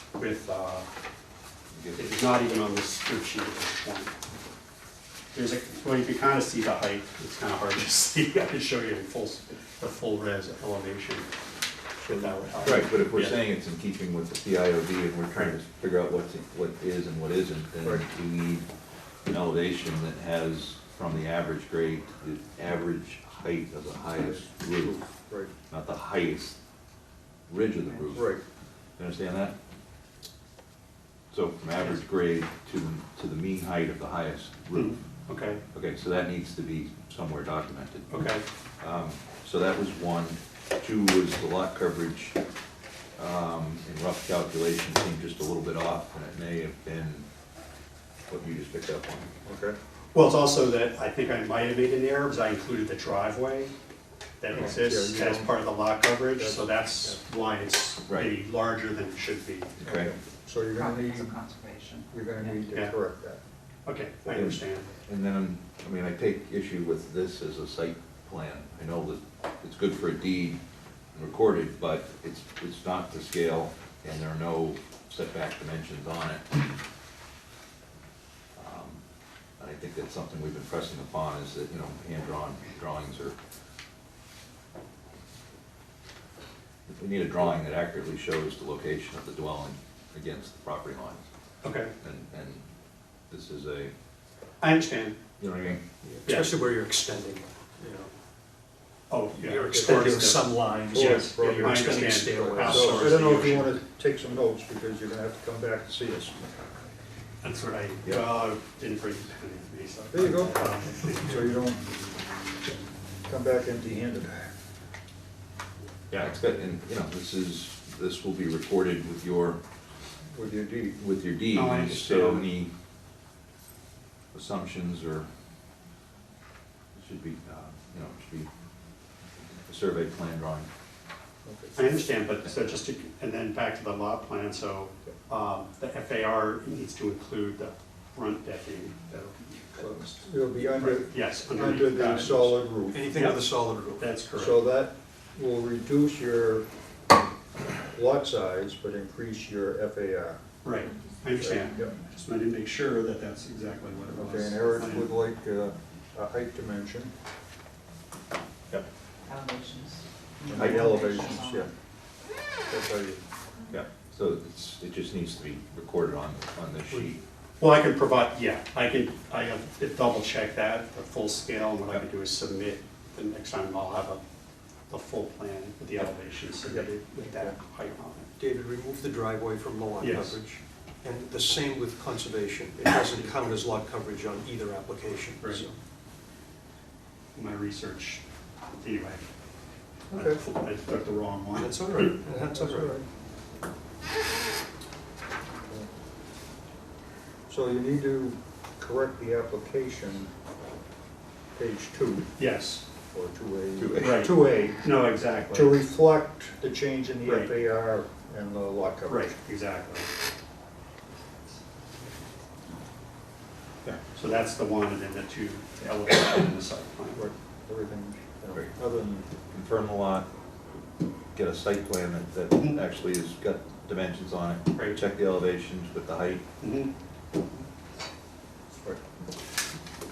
with, uh, it is not even on this script sheet at this point. There's a, well, you can kind of see the height, it's kind of hard to see, I could show you in full, s- the full res elevation, if that would help. Right, but if we're Yeah. saying it's in keeping with the PIOD and we're trying to figure out what's, what is and what isn't, then Right. we need an elevation that has from the average grade to the average height of the highest roof, Right, not the highest ridge of the roof. right, You Understand that? So from average grade to, to the mean height of the highest roof. Mm-hmm. Okay, Okay, so that needs to be somewhere documented. okay, Um, So that was one. Two was the lot coverage, um, in rough calculation, seemed just a little bit off, and it may have been what you just picked up on. okay. well, it's also that, I think I might have made an error, because I included the driveway that Yeah, exists you as don't- part of the lot coverage, so that's why it's maybe Right. larger than it should be. Okay? So you're gonna need, Properties of conservation. you're gonna need to Yeah. correct that. Okay, I Yeah. understand, And then, I mean, I take issue with this as a site plan. I know that it's good for a deed and recorded, but it's, it's not to scale, and there are no setback dimensions on it. Um, And I think that's something we've been pressing upon, is that, you know, hand-drawn drawings are... We need a drawing that accurately shows the location of the dwelling against the property lines, okay, and, and this is a, I understand, you know what I mean? Yeah. Especially where you're extending, you know, oh, yeah. you're it's extending towards the- some lines, you're Yes, Yes, yeah, you're I extending understand. stairwells. So Outsource I don't know if the you usual. wanna take some notes, because you're gonna have to come back to see us. That's what I, Yeah. well, I didn't bring the pen with me, so. There you go. Um, So you don't come back empty-handed. Yeah, it's good, and, you know, this is, this will be recorded with your, With your deed. with your deed. No, Oh, I So understand. any assumptions or, should be, uh, you know, should be a survey plan drawing. I understand, but so just to, and then back to the lot plan, so, um, the FAR needs to include the front decking that'll be closed. It'll be under, Yes, underneath. under the that. solid roof. anything with a solid roof. That's correct. So that will reduce your lot size, but increase your FAR. Right, I understand. Yep. Just wanted to make sure that that's exactly what it was. Okay, and Eric would like uh, a height dimension, Yep. Elevations. height elevations, yeah. That's how you, Yeah, so it's, it just needs to be recorded on, on this sheet. Well, I can provide, yeah, I can, I have to double check that, the full scale, and what I can do is submit, the next time I'll have a, the full plan with the elevation submitted with that height on it. David, remove the driveway from the lot Yes. coverage. And the same with conservation, it doesn't count as lot coverage on either application, Right. so. my research, anyway. Okay. I took the wrong one. That's all right, that's all that's all right. right. So you need to correct the application, page two, Yes, or two Two A. A. Right. Two A, no, to exactly. reflect the change in the Right. FAR and the lot coverage. Right, exactly. Yeah, so that's the one, and then the two elevation and the site plan. Right, everything, you know, Right. other than, Confirm the lot, get a site plan that, Mm-hmm. that actually has got dimensions on it. Right. Check the elevations with the height. Mhm. right.